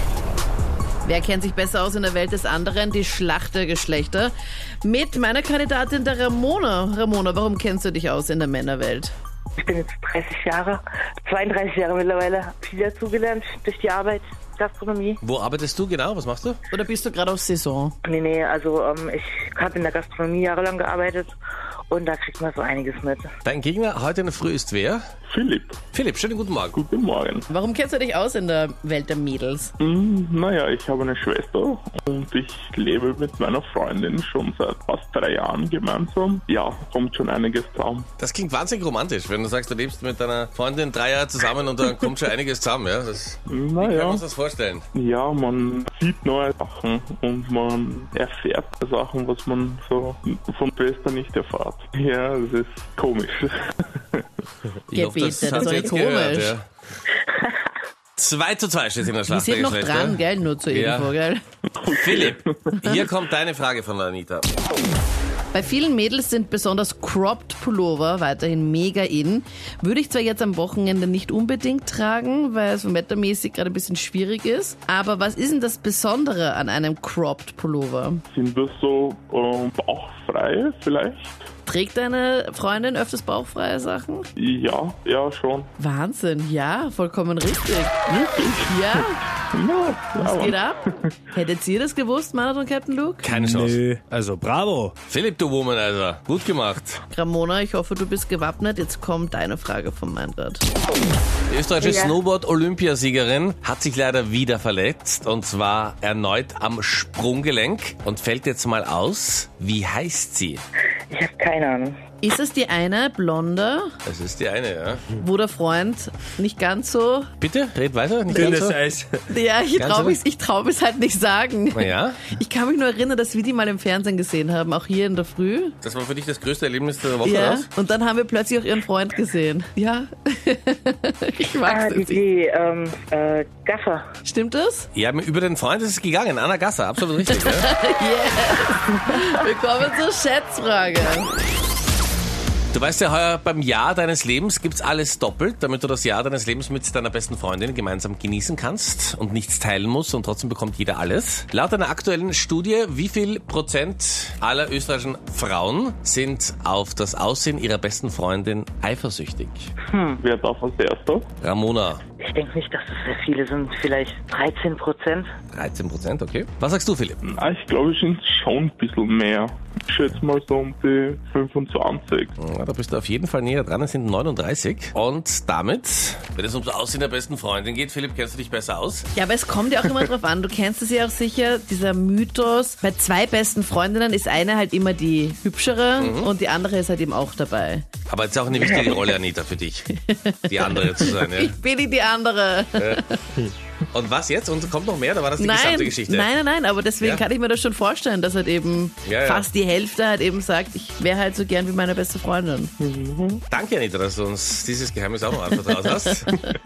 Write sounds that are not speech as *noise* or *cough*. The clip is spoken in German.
Wer kennt sich besser aus in der Welt des anderen? Die Schlacht der Geschlechter. Mit meiner Kandidatin, der Ramona. Ramona, warum kennst du dich aus in der Männerwelt? Ich bin jetzt 30 Jahre, 32 Jahre mittlerweile, hab viel dazugelernt durch die Arbeit, Gastronomie. Wo arbeitest du genau? Was machst du? Oder bist du gerade auf Saison? Nee, nee, also ähm, ich habe in der Gastronomie jahrelang gearbeitet und da kriegt man so einiges mit. Dein Gegner heute in der Früh ist wer? Philipp, Philipp, schönen guten Morgen. guten Morgen. Warum kennst du dich aus in der Welt der Mädels? Hm, naja, ich habe eine Schwester und ich lebe mit meiner Freundin schon seit fast drei Jahren gemeinsam. Ja, kommt schon einiges zusammen. Das klingt wahnsinnig romantisch, wenn du sagst, du lebst mit deiner Freundin drei Jahre zusammen und dann kommt schon einiges zusammen. Ja? Das, wie können wir Hm, Naja, also- uns das vorstellen? ja, man sieht neue Sachen und man erfährt Sachen, was man so von Schwester nicht erfährt. Ja, es ist komisch. *laughs* Ich hoffe, Gebete, das das hat war sie jetzt jetzt gehört. komisch. Ja. 2 zu 2 steht in der Die Schlacht sind der noch Geschlechter. dran, gell? Nur zur Ja. Info, gell? Philipp, hier kommt deine Frage von Anita. Bei vielen Mädels sind besonders cropped Pullover weiterhin mega in. Würde ich zwar jetzt am Wochenende nicht unbedingt tragen, weil es wettermäßig gerade ein bisschen schwierig ist, aber was ist denn das Besondere an einem cropped Pullover? Sind das so ähm, bauchfrei vielleicht? Trägt deine Freundin öfters bauchfreie Sachen? Ja, ja, schon. Wahnsinn, ja, vollkommen richtig. Ja, Ja, aber- geht ab. Hättet ihr das gewusst, Manat und Captain Luke? Keine Chance. Nö, also bravo. Philipp, du Womanizer. Gut gemacht. Ramona, ich hoffe, du bist gewappnet. Jetzt kommt deine Frage von Manfred. Die österreichische Ja. Snowboard-Olympiasiegerin hat sich leider wieder verletzt und zwar erneut am Sprunggelenk und fällt jetzt mal aus. Wie heißt sie? Ich habe keine Ahnung. Ist es die eine, blonde, Das ist die eine, ja. wo der Freund nicht ganz so... Bitte, red weiter. Nicht ganz Dünnes so. Eis. Ja, ich Ganz traue aber- es ich trau es halt nicht sagen. Naja, Ich kann mich nur erinnern, dass wir die mal im Fernsehen gesehen haben, auch hier in der Früh. das war für dich das größte Erlebnis der Woche, Ja. oder? was? Und dann haben wir plötzlich auch ihren Freund gesehen. Ja. *laughs* ich Ah, mag die, es. die ähm, äh, Gaffer. Stimmt das? Ja, über den Freund ist es gegangen. Anna Gasser, absolut richtig. ja. Willkommen zur Schätzfrage. Du weißt ja, heuer beim Jahr deines Lebens gibt's alles doppelt, damit du das Jahr deines Lebens mit deiner besten Freundin gemeinsam genießen kannst und nichts teilen musst und trotzdem bekommt jeder alles. Laut einer aktuellen Studie, wie viel Prozent aller österreichischen Frauen sind auf das Aussehen ihrer besten Freundin eifersüchtig? Wer darf als erster? Ramona, Ich denke nicht, dass das sehr viele sind, vielleicht 13 Prozent. 13 Prozent, okay. Was sagst du, Philipp? Ah, ich glaube, es sind schon ein bisschen mehr. Ich schätze mal so um die 25. Ja, da bist du auf jeden Fall näher dran, es sind 39. Und damit, wenn es ums Aussehen der besten Freundin geht, Philipp, kennst du dich besser aus? Ja, aber es kommt ja auch immer drauf an. Du kennst es ja auch sicher, dieser Mythos. Bei zwei besten Freundinnen ist eine halt immer die hübschere und die andere ist halt eben auch dabei. Aber jetzt auch eine wichtige Rolle, Anita, für dich, die andere zu sein. Ja. Ich bin nicht die andere. Und was jetzt? Und kommt noch mehr? Da war das die nein, gesamte nein, Geschichte. nein, nein, aber deswegen Ja. kann ich mir das schon vorstellen, dass halt eben Ja, ja. fast die Hälfte halt eben sagt, ich wäre halt so gern wie meine beste Freundin. Danke, Anita, dass du uns dieses Geheimnis auch noch anvertraut hast.